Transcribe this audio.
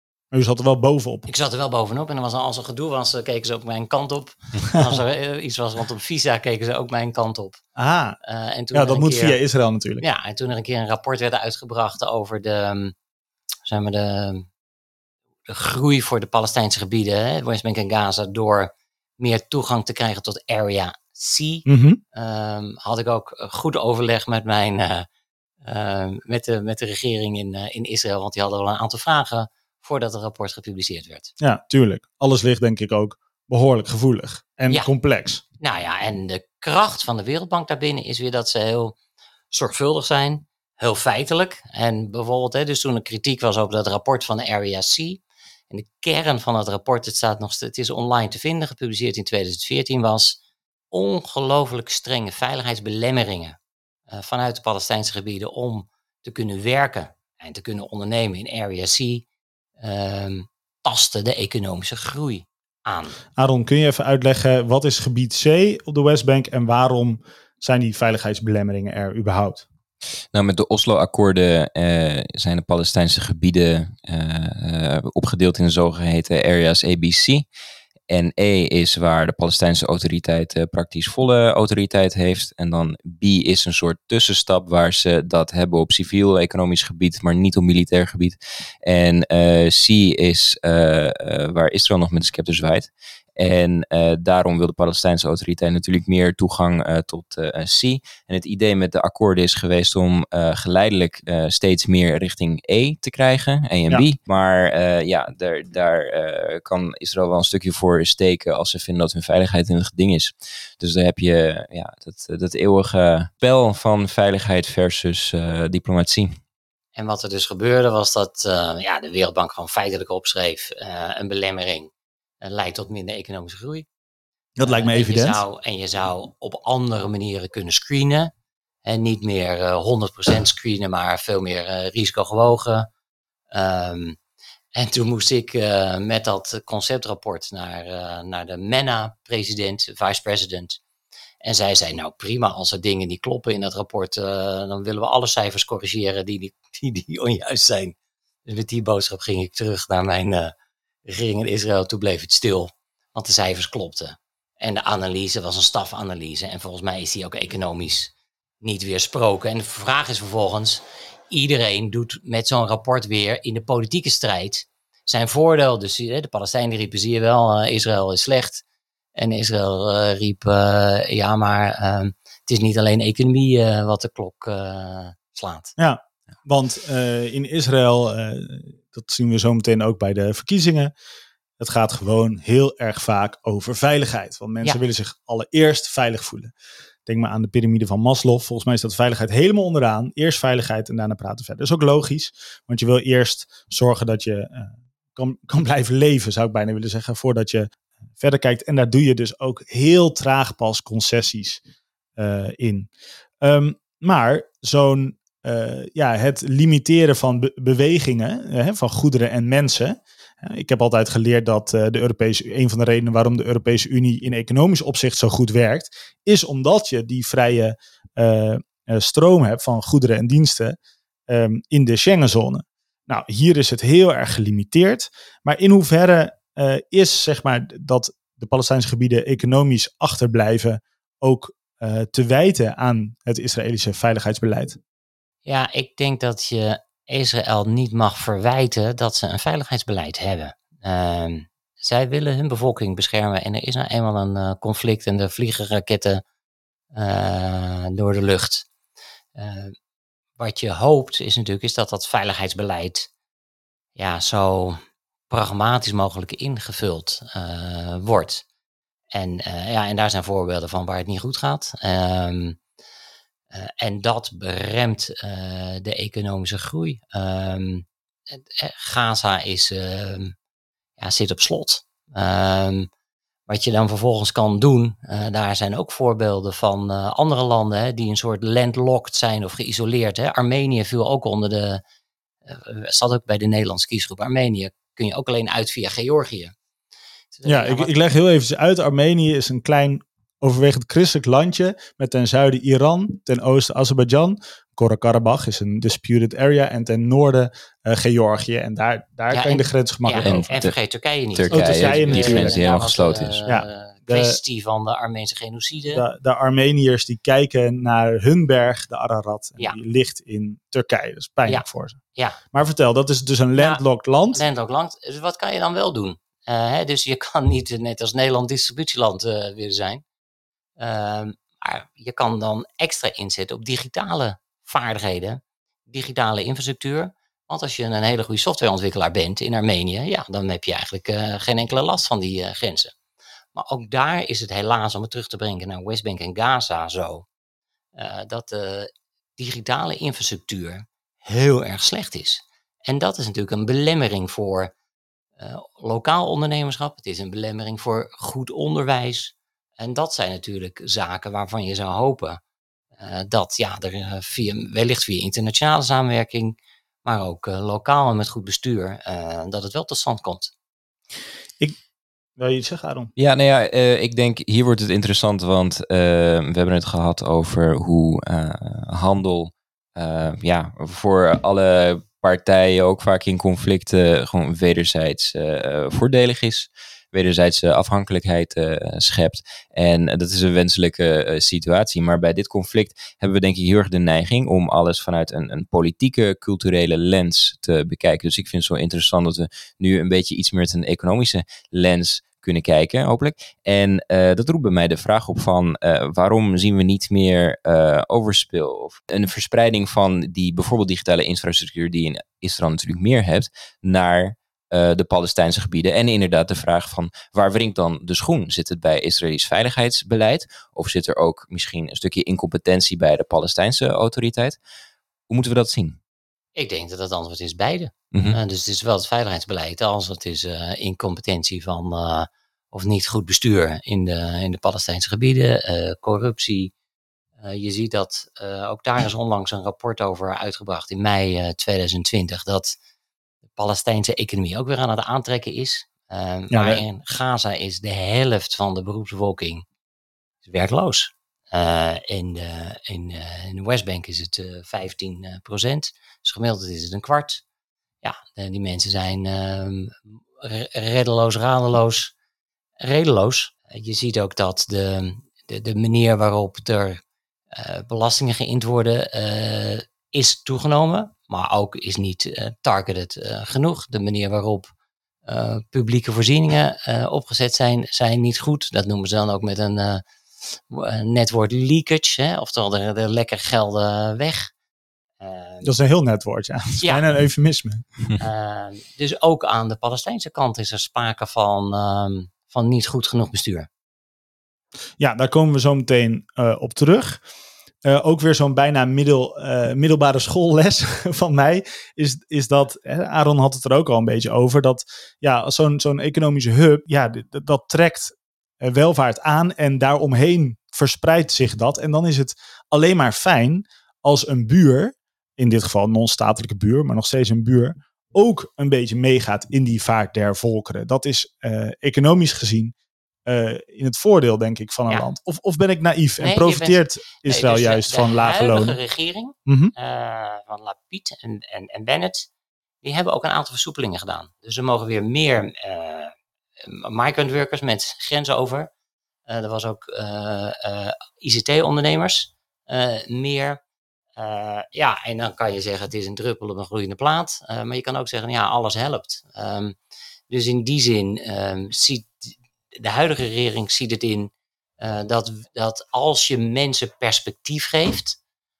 maar u zat er wel bovenop. Ik zat er wel bovenop. En was, als er gedoe was, keken ze ook mijn kant op. als er iets was rondom visa, keken ze ook mijn kant op. Ah, uh, en toen ja, dat moet keer, via Israël natuurlijk. Ja, en toen er een keer een rapport werd uitgebracht over de, um, zeg maar de, de groei voor de Palestijnse gebieden, hè, Westbank en Gaza, door meer toegang te krijgen tot Area C, mm had ik ook goed overleg met mijn uh, met, de, met de regering in, in Israël, want die hadden wel een aantal vragen voordat het rapport gepubliceerd werd. Ja, tuurlijk. Alles ligt denk ik ook behoorlijk gevoelig en ja. complex. Nou ja, en de kracht van de Wereldbank daarbinnen is weer dat ze heel zorgvuldig zijn, heel feitelijk. En bijvoorbeeld, hè, dus toen er kritiek was op dat rapport van de Area C, en de kern van het rapport, het, staat nog, het is online te vinden, gepubliceerd in 2014, was ongelooflijk strenge veiligheidsbelemmeringen uh, vanuit de Palestijnse gebieden om te kunnen werken en te kunnen ondernemen in Area C, um, tasten de economische groei aan. Aaron, kun je even uitleggen wat is gebied C op de Westbank en waarom zijn die veiligheidsbelemmeringen er überhaupt? Nou, met de Oslo-akkoorden uh, zijn de Palestijnse gebieden uh, opgedeeld in de zogeheten areas ABC. NE is waar de Palestijnse autoriteit uh, praktisch volle autoriteit heeft. En dan B is een soort tussenstap waar ze dat hebben op civiel-economisch gebied, maar niet op militair gebied. En C is waar Israël nog met de scepter zwaait. En uh, daarom wil de Palestijnse autoriteit natuurlijk meer toegang uh, tot uh, C. En het idee met de akkoorden is geweest om geleidelijk steeds meer richting E te krijgen, E en B. Maar ja, daar, daar kan Israël wel een stukje voor steken als ze vinden dat hun veiligheid in het geding is. Dus dan heb je ja, dat, dat eeuwige spel van veiligheid versus diplomatie. En wat er dus gebeurde was dat ja, de Wereldbank gewoon feitelijk opschreef een belemmering eh, leidt tot minder economische groei. Dat lijkt me eh, evident. En je, zou, en je zou op andere manieren kunnen screenen. En niet meer uh, 100% screenen, maar veel meer uh, risicogewogen. Um, en toen moest ik uh, met dat conceptrapport naar, naar de MENA-president, vice-president. En zij zei, nou prima, als er dingen niet kloppen in dat rapport, dan willen we alle cijfers corrigeren die, die, die, die onjuist zijn. Dus met die boodschap ging ik terug naar mijn regering in Israël, toen bleef het stil. Want de cijfers klopten. En de analyse was een stafanalyse. En volgens mij is die ook economisch niet weersproken. En de vraag is vervolgens, iedereen doet met zo'n rapport weer in de politieke strijd zijn voordeel. Dus de Palestijnen riepen, zie je wel, uh, Israël is slecht. En Israël uh, riep, ja, maar ehm, het is niet alleen economie wat de klok slaat. Ja, want in Israël dat zien we zo meteen ook bij de verkiezingen. Het gaat gewoon heel erg vaak over veiligheid. Want mensen Ja. willen zich allereerst veilig voelen. Denk maar aan de piramide van Maslow. Volgens mij is dat veiligheid helemaal onderaan. Eerst veiligheid en daarna praten verder. Dat is ook logisch. Want je wil eerst zorgen dat je eh, kan, kan blijven leven, zou ik bijna willen zeggen, voordat je verder kijkt. En daar doe je dus ook heel traag pas concessies eh, in. Ehm, maar zo'n eh, ja, het limiteren van be- bewegingen eh, van goederen en mensen. Eh, ik heb altijd geleerd dat de Europese, een van de redenen waarom de Europese Unie in economisch opzicht zo goed werkt, is omdat je die vrije stroom hebt van goederen en diensten ehm, in de Schengenzone. Nou, hier is het heel erg gelimiteerd. Maar in hoeverre is zeg maar dat de Palestijnse gebieden economisch achterblijven ook te wijten aan het Israëlische veiligheidsbeleid? Ja, ik denk dat je Israël niet mag verwijten dat ze een veiligheidsbeleid hebben. Ehm, zij willen hun bevolking beschermen en er is nou eenmaal een eh, conflict en er vliegen raketten eh, door de lucht. Eh, wat je hoopt is natuurlijk is dat dat veiligheidsbeleid ja, zo pragmatisch mogelijk ingevuld eh, wordt. En, ja, en daar zijn voorbeelden van waar het niet goed gaat. Ehm, eh, en dat beremt eh, de economische groei. Ehm, eh, Gaza is, ehm, ja, zit op slot. Ehm, wat je dan vervolgens kan doen, eh, daar zijn ook voorbeelden van eh, andere landen hè, die een soort landlocked zijn of geïsoleerd. Hè. Armenië viel ook onder de, eh, zat ook bij de Nederlandse kiesgroep. Armenië kun je ook alleen uit via Georgië. Dus, Ja, ik, wat- ik leg heel even uit. Armenië is een klein, overwegend christelijk landje. Met ten zuiden Iran, ten oosten Azerbeidzjan. Kora-Karabach is een disputed area. En ten noorden eh, Georgië. En daar, daar Ja, kan je de grens ja, gemakkelijk en, over. en vergeet Turkije niet. Turkije, Oh, Turkije die grens die Ja, helemaal gesloten is. eh, Ja, de- kwestie van de Armeense genocide. De, de Armeniërs die kijken naar hun berg, de Ararat. En Ja. Die ligt in Turkije. Dat is pijnlijk Ja. voor ze. Ja. Maar vertel, dat is dus een Ja. landlocked land. Land ook lang. Dus wat kan je dan wel doen? Eh, hè, dus je kan niet eh, net als Nederland distributieland eh willen zijn. Ehm, maar je kan dan extra inzetten op digitale vaardigheden, digitale infrastructuur. Want als je een hele goede softwareontwikkelaar bent in Armenië, ja, dan heb je eigenlijk eh, geen enkele last van die eh, grenzen. Maar ook daar is het helaas, om het terug te brengen naar Westbank en Gaza zo, eh, dat de digitale infrastructuur heel erg slecht is. En dat is natuurlijk een belemmering voor lokaal ondernemerschap. Het is een belemmering voor goed onderwijs. En dat zijn natuurlijk zaken waarvan je zou hopen eh, dat ja, er eh, via, wellicht via internationale samenwerking, maar ook eh, lokaal en met goed bestuur, eh, dat het wel tot stand komt. Wil je iets zeggen, Aaron? Ja, nou ja, eh, ik denk hier wordt het interessant, want eh, we hebben het gehad over hoe eh, handel eh, ja, voor alle partijen, ook vaak in conflicten, gewoon wederzijds eh, voordelig is. Wederzijdse afhankelijkheid schept. En dat is een wenselijke situatie. Maar bij dit conflict hebben we denk ik heel erg de neiging om alles vanuit een, een politieke, culturele lens te bekijken. Dus ik vind het zo interessant dat we nu een beetje iets meer met een economische lens kunnen kijken, hopelijk. En dat roept bij mij de vraag op van waarom zien we niet meer uh, overspel of een verspreiding van die bijvoorbeeld digitale infrastructuur die in Israël natuurlijk meer hebt, naar de Palestijnse gebieden. En inderdaad de vraag van waar wringt dan de schoen? Zit het bij Israëlisch veiligheidsbeleid? Of zit er ook misschien een stukje incompetentie bij de Palestijnse autoriteit? Hoe moeten we dat zien? Ik denk dat het antwoord is beide. Mm -hmm. uh, dus het is wel het veiligheidsbeleid als het is uh, incompetentie van of niet goed bestuur in de, in de Palestijnse gebieden, corruptie. je ziet dat ook daar is onlangs een rapport over uitgebracht in mei 2020 dat Palestijnse economie ook weer aan het aantrekken is. Ja, maar in Gaza is de helft van de beroepsbevolking werkloos. Uh, in, de, in, uh, in de Westbank is het uh, 15 procent. Dus gemiddeld is het een kwart. Ja, die mensen zijn ehm, reddeloos, radeloos, redeloos. Je ziet ook dat de, de, de manier waarop er belastingen geïnd worden is toegenomen. Maar ook is niet targeted genoeg. De manier waarop publieke voorzieningen opgezet zijn, zijn niet goed. Dat noemen ze dan ook met een net woord leakage, hè, oftewel er, er lekker gelden weg. Uh, dat is een heel net woord, ja. Dat is ja. bijna een eufemisme. Uh, dus ook aan de Palestijnse kant is er sprake van, uh, van niet goed genoeg bestuur. Ja, daar komen we zo meteen uh, op terug. Uh, ook weer zo'n bijna middel, middelbare schoolles van mij is, is dat, Aaron had het er ook al een beetje over, dat ja, zo'n zo'n economische hub, ja, dat trekt eh, welvaart aan en daaromheen verspreidt zich dat. En dan is het alleen maar fijn als een buur, in dit geval een non-statelijke buur, maar nog steeds een buur, ook een beetje meegaat in die vaart der volkeren. Dat is economisch gezien uh, in het voordeel, denk ik, van een ja. land. Of, of ben ik naïef en nee, profiteert bent, Israël nee, dus juist de, van lage lonen? De regering mm -hmm. uh, van Lapid en, en, en Bennett, die hebben ook een aantal versoepelingen gedaan. Dus ze mogen weer meer migrant workers met grenzen over. Uh, er was ook uh, uh, ICT-ondernemers meer. ja, en dan kan je zeggen het is een druppel op een groeiende plaat. maar je kan ook zeggen, ja, alles helpt. Um, dus in die zin um, ziet de huidige regering ziet het in dat, dat als je mensen perspectief geeft,